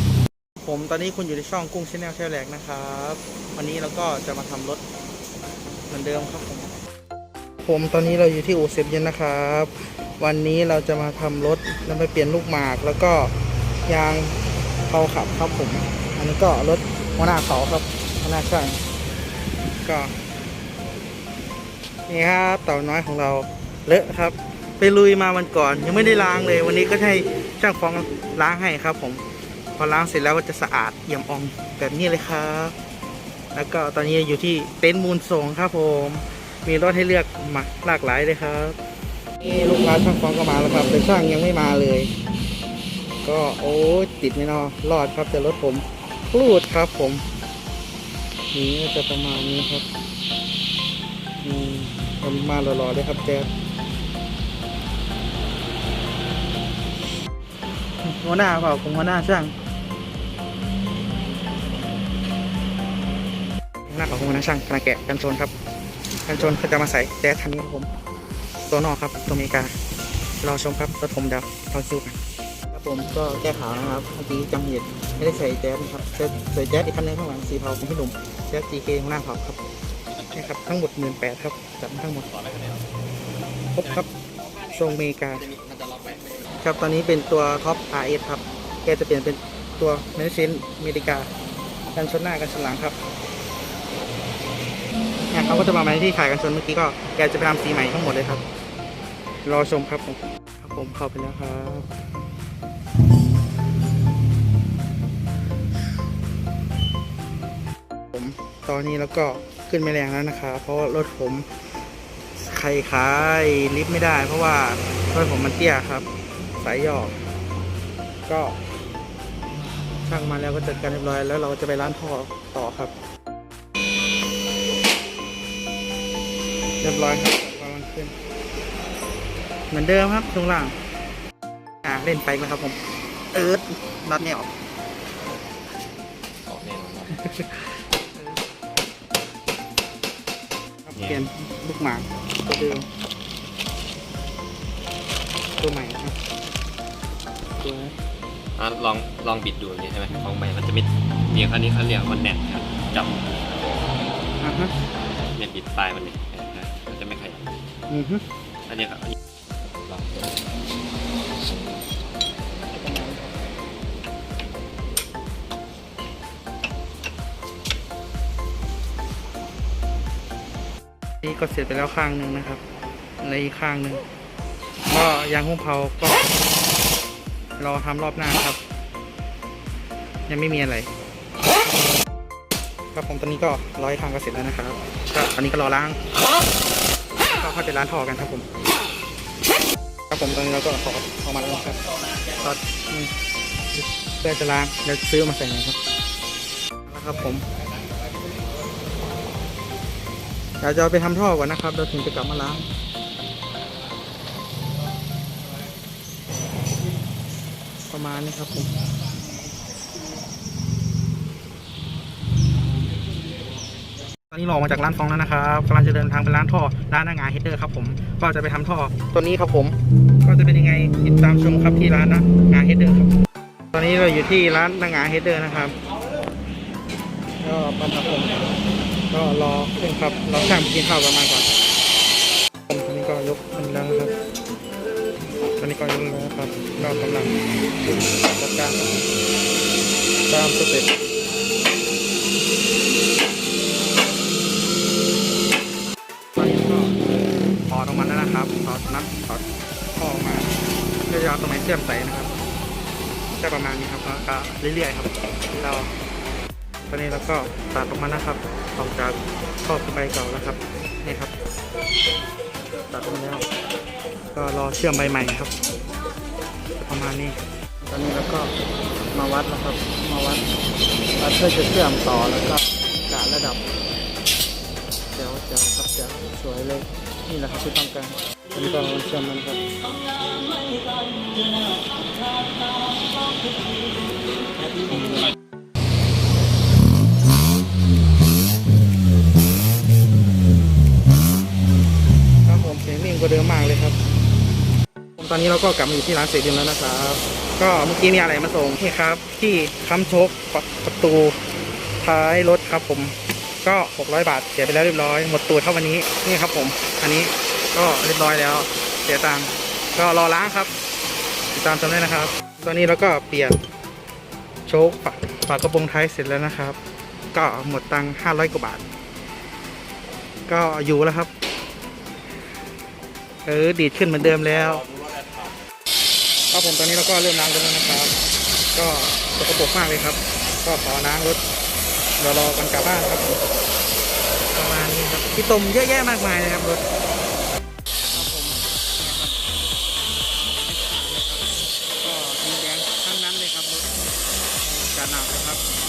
ผมตอนนี้คุณอยู่ในช่องกุ้งชแนลแชร์แลกนะครับ วันนี้เราก็จะมาทำรถเหมือนเดิมครับผมผมตอนนี้เราอยู่ที่อู่เซฟเย็นนะครับ วันนี้เราจะมาทำรถแล้วไปเปลี่ยนลูกหมาก แล้วก็ยางเขาขับครับผม อันนี้ก็รถหัวหน้าเขาครับหัวหน้าช่างก็นี่ครับเต่าน้อยของเราเลอะครับ ไปลุยมาวันก่อน ยังไม่ได้ล้างเลย วันนี้ก็ให้ช่างฟองล้างให้ครับผม พอล้างเสร็จแล้วก็จะสะอาดเอี่ยมอ่องแบบนี้เลยครับ แล้วก็ตอนนี้อยู่ที่เต็นท์มูลสงครับผม มีรถให้เลือกมาหลากหลายเลยครับนี่ลูกค้าช่างฟองก็มาแล้วครับ แต่ช่างยังไม่มาเลย ก็โอ้ติดไม่นอรอดครับแต่รถผมคลูดครับผม นี่จะประมาณนี้ครับอืมผมมาหล่อๆเลยครับแจ๊ดหัวหน้าเปล่าผมหัวหน้าช่าง ของหัวหน้าช่างกำลังแกะกันชนครับกันชนเขาจะมาใส่แจ๊ดคันนี้ครับผมตัวนอกครับตัวอเมริการอชมครับรถผมเดาวเขาซิวกันครับผมก็แก้ขาวนะครับเมื่อกี้จำเหตุไม่ได้ใส่แจ๊ดนะครับใส่ใส่แจ๊ดอีกคันหนึงข้างหลังสีเทาของพี่หนุ่มแจ๊ด GK หัวหน้าเผ่าครับนี่ครับทั้งหมดหมื่นแปดครับจัดมาทั้งหมดครบครับทรงอเมริกาครับตอนนี้เป็นตัวท็อป RS ครับแกจะเปลี่ยนเป็นตัวเมนเซนอเมริกากันชนหน้ากันชนหลังครับ เขาก็จะมาใหม่ที่ถ่ายกันชนเมื่อกี้ก็แกจะไปทำสีใหม่ทั้งหมดเลยครับ รอชมครับผมครับผมเข้าไปแล้วครับผมตอนนี้แล้วก็ขึ้นไม่แรงแล้วนะครับเพราะรถผมใครขายลิฟต์ไม่ได้ เพราะว่ารถผมมันเตี้ยครับ สายหยอกก็ช่างมาแล้วก็จัดการเรียบร้อยแล้วเราจะไปร้านท่อต่อครับ เรียบร้อยครับกำลังขึ้น เหมือนเดิมครับช่วงล่าง อ่าเล่นไปแล้วครับผม เอิร์ดน็อตเนี่ยออกออกแน่นอนครับครับเปลี่ยนลูกหมากตัวเดิมตัวใหม่ครับตัวอะลองลองบิดดูนี่ใช่ไหมของใหม่มันจะมิดเรียกอันนี้เขาเรียกว่าแน่นครับจับอ่าฮะเนี่ยบิดปลายมันเนี่ย อือฮึอันเนี้ยครับลองนี่ก็เสร็จไปแล้วข้างหนึ่งนะครับในอีกข้างหนึ่งก็ยางหุ้มเผาก็รอทำรอบหน้าครับ ยังไม่มีอะไรครับผมตอนนี้ก็ร้อยข้างก็เสร็จแล้วนะครับก็ตอนนี้ก็รอล้าง ก็เข้าไปร้านทอกันครับผมครับผมตอนนี้เราก็ขอออกมาแล้วครับตอนนี้เพื่อจะล้างแล้วซื้อมาใส่ไหนครับแล้วครับผมเดี๋ยวจะไปทำท่อก่อนนะครับเราถึงจะกลับมาล้างประมาณนี้ครับผม ตอนนี้เราอมาจากร้านฟองแล้วนะครับกำลังจะเดินทางไปร้านท่อร้านนางาเฮดเดอร์ครับผมก็จะไปทำท่อตัวนี้ครับผม ก็จะเป็นยังไงติดตามชมครับที่ร้านนะงาเฮดเดอร์ครับ ตอนนี้เราอยู่ที่ร้านนางาเฮดเดอร์นะครับก็ปันครับผมก็รอขึ้นครับรอช่างกินข้าวกันมาณก่อนผมตอนนี้ก็ยกมันแล้วครับตอนนี้ก็ยกแล้วครับก็กำลังจัดการตามสเต็ป นะครับถอดนัดถอดข้อออกมาเพื่อจะเอาตรงไหนเชื่อมใส่นะครับจะประมาณนี้ครับแล้วก็เรื่อยๆครับเราตอนนี้เราก็ตัดออกมานะครับออกจากครอบใบเก่าแล้วครับนี่ครับ ตัดออกมาแล้ว ก็รอเชื่อมใบใหม่ครับ ประมาณนี้ตอนนี้เราก็มาวัดแล้วครับมาวัดวัดเพื่อจะเชื่อมต่อแล้วก็กะระดับ เจ๋วเจ๋วครับจ๋วสวยเลย นี่แหละครับที่ต้องการอันนี้ก็เชื่อมันครับครับผมเสียงนิ่งกว่าเดิมมากเลยครับผมตอนนี้เราก็กลับมาอยู่ที่ร้านเสรีแล้วนะครับ ก็เมื่อกี้มีอะไรมาส่งนี่ครับ ที่ค้ำโชคประตูท้ายรถครับผม ก็ 600 บาทเสียไปแล้วเรียบร้อย หมดตัวเท่าวันนี้นี่ครับผม อันนี้ก็เรียบร้อยแล้ว เสียตังค์ก็รอล้างครับ ติดตามชมได้นะครับ ตอนนี้เราก็เปลี่ยนโชคฝาฝากระโปรงท้ายเสร็จแล้วนะครับ ก็หมดตังค์500 กว่าบาท ก็อยู่แล้วครับ เออดีดขึ้นเหมือนเดิมแล้วครับผมตอนนี้เราก็เริ่มล้างรถแล้วนะครับ ก็สกปรกมากเลยครับ ก็ขอล้างรถ เดี๋ยวรอกันกลับบ้านครับผมประมาณนี้ครับที่ตมเยอะแยะมากมายเลยครับรถครับผมก็มีแดงทั้งนั้นเลยครับรถจะหนักเลยครับ